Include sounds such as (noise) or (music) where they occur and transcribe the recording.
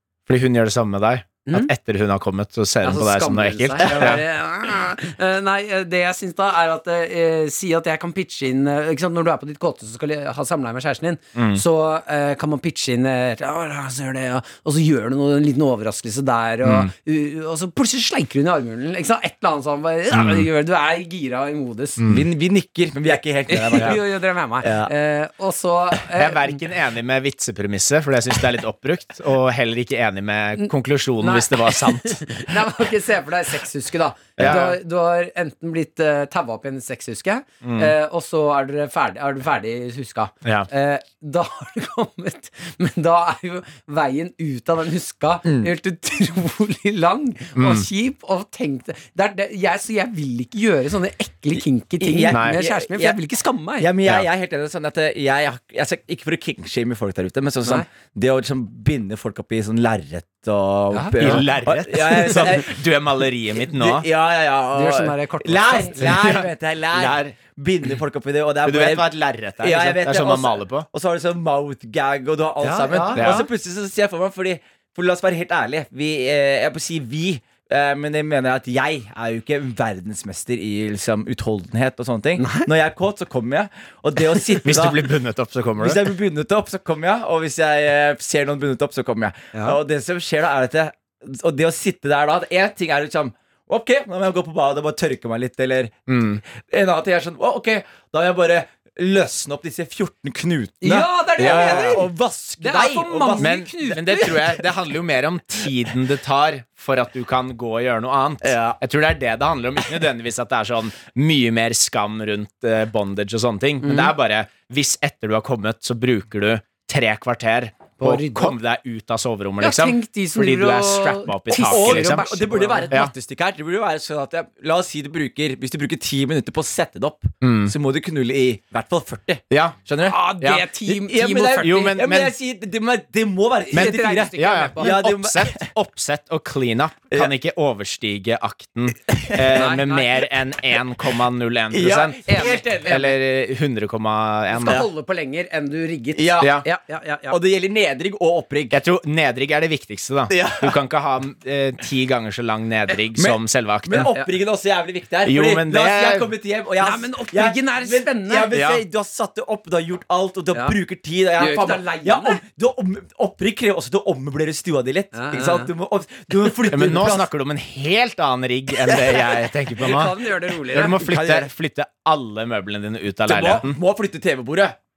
Fordi hun gjør det samme med deg. At etter hun har kommet, Mm. så ser hun Altså, på deg som noe skammer ekkelt. seg. (laughs) Jeg Ja. bare, «Ah». Eh, Nei, eh, det jeg syns da, er at eh, Si at jeg kan pitche inn eh, ikke sant, Når du er på ditt kåte og skal jeg ha samleie med kjæresten din, Mm. så eh, kan man pitche inn eh, «Ja, la oss gjøre det, ja. Og så gjør du noe, en liten overraskelse der, Mm. og, uh, og så plutselig sleiker hun i armhulen. Ikke sant? Et eller annet sånn. Bare, ja, Mm. men gjør det, du er gira i modus. Vi, vi nikker, men vi er ikke helt med deg. (laughs) Martin. Jo, jo, dere er med meg. Ja. Eh, og så eh, Jeg er verken enig med vitsepremisset, for det syns jeg er litt oppbrukt, og heller ikke enig med konklusjonen Nei. hvis det var (laughs) sant. (laughs) Nei, men ok, Se for deg sexhuske, da. Ja. Du, har, du har enten blitt uh, taua opp i en sexhuske, Mm. eh, og så er dere ferdig, er du ferdig huska. Ja. Eh, da har du kommet Men da er jo veien ut av den huska Mm. helt utrolig lang og kjip. Og tenk det det er det, jeg, Så jeg vil ikke gjøre sånne ekle, kinky ting Jeg- med Nei. kjæresten min, for Jeg- jeg vil ikke skamme meg. Ja, men jeg, Ja. jeg er helt enig. Sånn at eh, jeg, jeg, ikke for å kinkshame folk der ute, men sånn som Nei. det å liksom binde folk opp i sånn lerret og Ja. I og- lerret. Ja, jeg, Sånn, jeg, du er maleriet mitt nå. Ja, ja, ja. og- Du gjør sånn der kort- Lær! (laughs) Lær, vet jeg, lær. Lær. Binde folk opp i det. Og det er Du vet bare- hva et lerret er? ikke Ja, jeg vet sant? det er det, sånn man også- maler på. Og så har du sånn mouthgag, og du har alt Ja, sammen. ja, ja. Og så plutselig så ser jeg for meg, fordi, for la oss være helt ærlige, vi, eh, jeg må si vi, eh, men jeg mener at jeg er jo ikke verdensmester i liksom, utholdenhet og sånne ting. Når jeg er kåt, så kommer jeg. Og det å sitte (laughs) Hvis da du blir bundet opp, så kommer hvis du. jeg blir bundet opp, så kommer jeg. Og hvis jeg eh, ser noen bundet opp, så kommer jeg. Og det som skjer da, er at jeg, Og det å sitte der da at Én ting er liksom Ok, nå må jeg gå på badet og bare tørke meg litt, eller Mm. En annen ting er sånn «Å, Ok, da må jeg bare løsne opp disse 14 knutene. Ja, det er det jeg mener! Og vaske Det er deg. for og mange vaske- Men, men det tror jeg Det handler jo mer om tiden det tar for at du kan gå og gjøre noe annet. Ja. Jeg tror det er det det handler om. Ikke nødvendigvis at det er sånn mye mer skam rundt eh, bondage og sånne ting. Mm. Men det er bare hvis etter du har kommet, så bruker du tre kvarter på å rydde opp. komme deg ut av soverommet, Ja, liksom. tenk de som Fordi du driver er og strappa opp i tisser taket, og, liksom. bæsjer. og det burde være et Ja. mattestykke her. Det burde være sånn at jeg, La oss si du bruker Hvis du bruker 10 minutter på å sette det opp, Mm. så må du knulle i hvert fall 40. Ja. Skjønner du? Ah, det Ja. er team, Ja, team men og det er- 40. Jo, men- ja, men jeg sier, det, må- det må være Men- 34. Ja, ja. på. Ja, Men det- oppsett, (laughs) oppsett og cleanup kan ikke overstige (laughs) akten eh, Nei, med nei. mer enn 1,01 Ja, helt enig. Eller eh, 100,1. Skal da. holde på lenger enn du rigget. Ja. Ja. Ja, ja, ja, ja. Og det gjelder nedrigg og opprigg. Jeg tror nedrigg er det viktigste, da. Ja. Du kan ikke ha eh, ti ganger så lang nedrigg Men- som selve akten. Men oppriggen er også jævlig viktig her. Jo, fordi, men la oss, det- jeg har kommet hjem, og jeg Nei, men oppriggen er spennende. Ja, men, Ja. se, du har satt det opp, du har gjort alt, og du har Ja. bruker tid. Og jeg, Du gjør ikke deg faen, lei ja, av det. om, du har om, opprigg krever også at du ommøblerer stua di litt. Ja, ja, Ikke sant? Du må, opp- du må flytte Ja, men nå plass. snakker du om en helt annen rigg enn (laughs) det jeg tenker på Du nå. kan gjøre det roligere. Når du må Kan flytte, gjøre. flytte alle møblene dine ut av du må, leiligheten. må flytte TV-bordet.